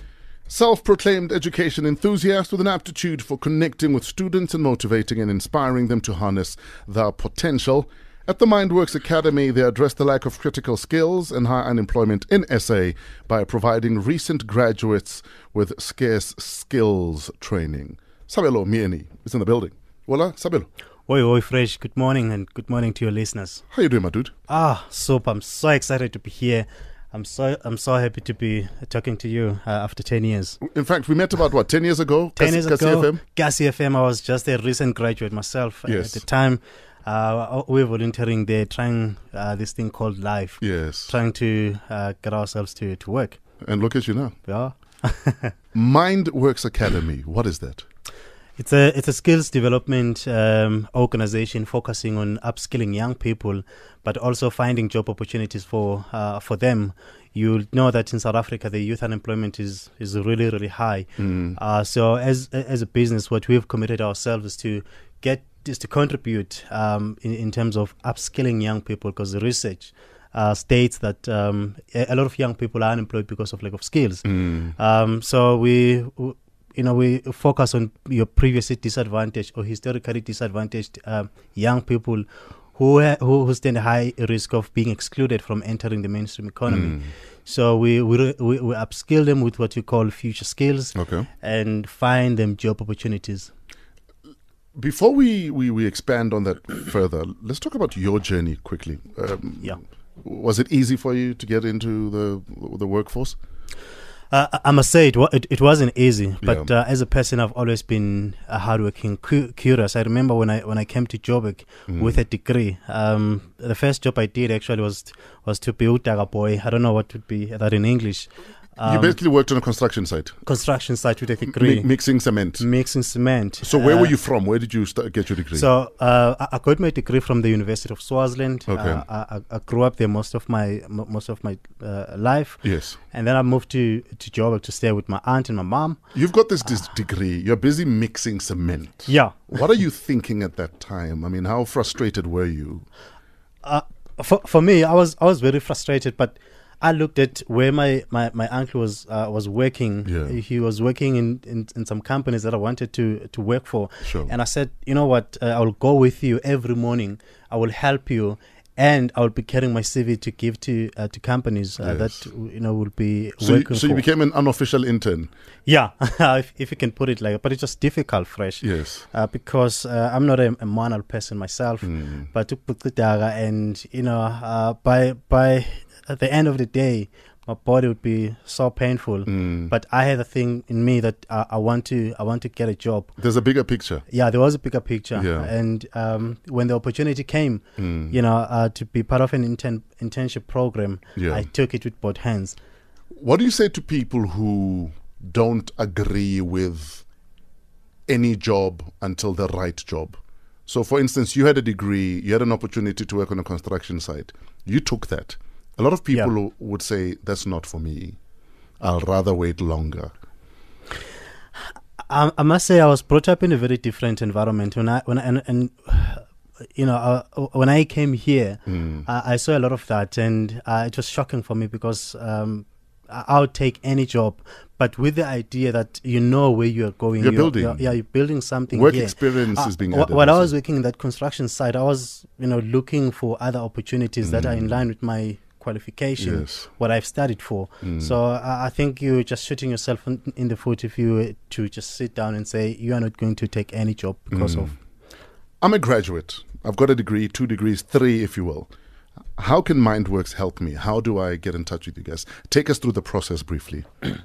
self proclaimed education enthusiast with an aptitude for connecting with students and motivating and inspiring them to harness their potential. At the Mindworks Academy, they address the lack of critical skills and high unemployment in SA by providing recent graduates with scarce skills training. Sabelo Mieni is in the building. Hola, Sabelo. Oi, oi, Fresh. Good morning and good morning to your listeners. How you doing, my dude? Ah, Soap, I'm so excited to be here. I'm so I'm so happy to be talking to you uh, after 10 years. In fact, we met about what ten years ago. 10 Kasi- years Kasi ago, FM. Gassy FM, I was just a recent graduate myself. And Yes. At the time, uh, we were volunteering there, trying uh, this thing called life, Yes, trying to uh, get ourselves to, to work. and look at you now. Yeah. Mind Works Academy. What is that? It's a it's a skills development um, organization focusing on upskilling young people, but also finding job opportunities for uh, for them. You know that in South Africa, the youth unemployment is is really really high. Uh, so as as a business, what we've committed ourselves is to get is to contribute um, in in terms of upskilling young people because the research. Uh, states that um, a a lot of young people are unemployed because of lack of skills. Um, so we, w- you know, we focus on your previously disadvantaged or historically disadvantaged um, young people who, ha- who who stand a high risk of being excluded from entering the mainstream economy. So we we, re- we we upskill them with what we call future skills Okay. and find them job opportunities. Before we, we, we expand on that further, let's talk about your journey quickly. Um, Yeah. Was it easy for you to get into the the workforce? Uh, I- I must say it, wa- it, it wasn't easy, but Yeah. uh, as a person, I've always been a hardworking, cu- curious. I remember when I when I came to Joburg Mm. with a degree. Um, the first job I did actually was was to build a boy. I don't know what would be that in English. you Um, basically worked on a construction site, construction site with a degree, mi- mixing cement. mixing cement. So where were Uh, you from? Where did you sta- get your degree? So uh, I- I got my degree from the University of Swaziland. Okay. Uh, I, I- I grew up there most of my mo- most of my uh, life, yes. and then I moved to to Joburg to stay with my aunt and my mom. You've got this, dis degree. You're busy mixing cement. Yeah. What are you thinking at that time? I mean, how frustrated were you? uh, for for me, I was I was very frustrated, but I looked at where my my, my uncle was uh, was working. Yeah. He was working in, in, in some companies that I wanted to to work for. Sure. And I said, you know what? Uh, I will go with you every morning. I will help you. And I will be carrying my CV to give to uh, to companies uh, Yes. that you know will be So, you, working so you for. became an unofficial intern. yeah, if, if you can put it like, that. but it's just difficult, fresh Yes. uh, because uh, I'm not a, a manual person myself, Hmm. but to put the dagger and you know uh, by by at the end of the day, my body would be so painful. Hmm. But I had a thing in me that uh, I want to I want to get a job. There's a bigger picture. Yeah, there was a bigger picture, Yeah. Hmm. and um, when the opportunity came, you know, uh, to be part of an intern internship program, Yeah. I took it with both hands. What do you say to people who don't agree with any job until the right job? So, for instance, you had a degree, you had an opportunity to work on a construction site, you took that. A lot of people Yeah. would say, That's not for me. I'll rather wait longer. I, I must say I was brought up in a very different environment when I when I, and, and you know uh, when I came here Mm. I, I saw a lot of that and uh, it was shocking for me because um, I- I'll take any job but with the idea that you know where you are going You're building. yeah you're building something Work here. experience Uh, is being wh- added. while I also. was working in that construction site I was you know looking for other opportunities that are in line with my qualification Mm. Yes. Mm. what I've studied for. So I, I think you're just shooting yourself in, in the foot if you were to just sit down and say you are not going to take any job because Mm. of. I'm a graduate. I've got a degree, two degrees, three, if you will. How can MindWorks help me? How do I get in touch with you guys? Take us through the process briefly.